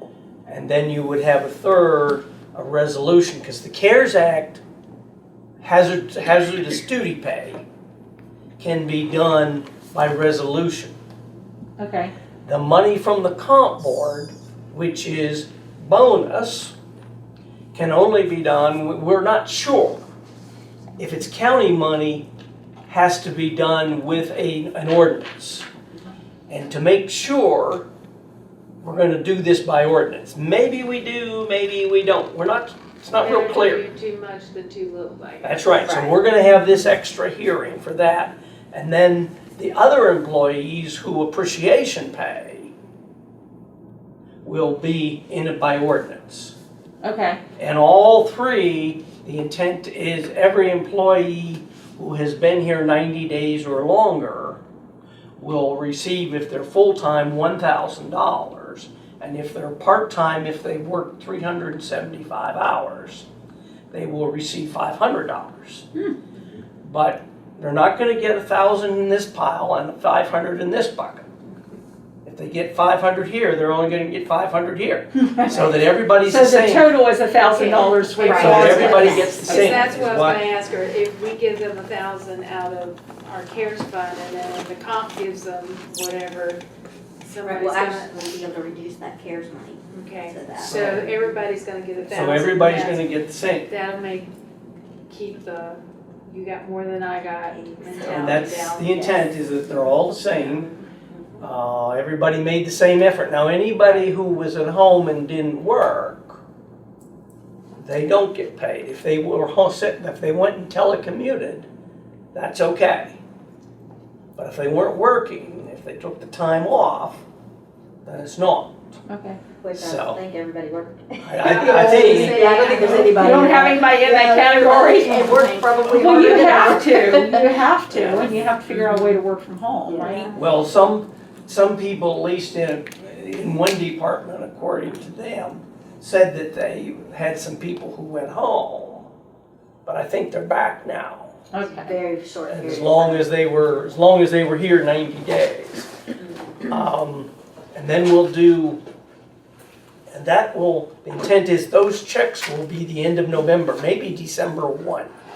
And then you would have a third, a resolution, because the CARES Act hazard, hazardous duty pay can be done by resolution. Okay, The money from the comp board, which is bonus, can only be done, we're not sure. If it's county money, has to be done with a, an ordinance. And to make sure, we're gonna do this by ordinance. Maybe we do, maybe we don't. We're not, it's not real clear. Better to do too much than too little, I guess. That's right, so Right. we're gonna have this extra hearing for that, and then the other employees who appreciation pay will be in it by ordinance. okay, And all three, the intent is every employee who has been here ninety days or longer will receive, if they're full-time, one thousand dollars. And if they're part-time, if they work three hundred and seventy-five hours, they will receive five hundred dollars. But they're not gonna get a thousand in this pile and five hundred in this bucket. If they get five hundred here, they're only gonna get five hundred here, so that everybody's so the the same. total is a thousand dollars for Right. So all. that everybody gets the Because same. that's is what I was why- gonna ask her, if we give them a thousand out of our CARES fund, and then the comp gives them whatever, Right, somebody's we'll gonna, actually be able to reduce that CARES money okay. to that. So everybody's gonna get a thousand. So everybody's That's- gonna get the same. That'll make, keep the, you got more than I got mentality down. And that's, the yes. intent is that they're all the same. Uh, everybody made the same effort. Now, anybody who was at home and didn't work, they don't get paid. If they were home sick, if they went and telecommuted, that's okay. But if they weren't working, if they took the time off, then it's not. Okay. Which I So. don't think everybody worked. I, I, I think, Yeah, I don't think there's anybody. You don't have anybody in that category? It worked probably. Well, you harder than have ours. to, you have to, and you have to figure out a way to work from home, right? Well, some, some people, at least in, in one department, according to them, said that they had some people who went home. But I think they're back now, Okay, Very short period. as long as they were, as long as they were here ninety days. Um, and then we'll do, and that will, the intent is those checks will be the end of November, maybe December one.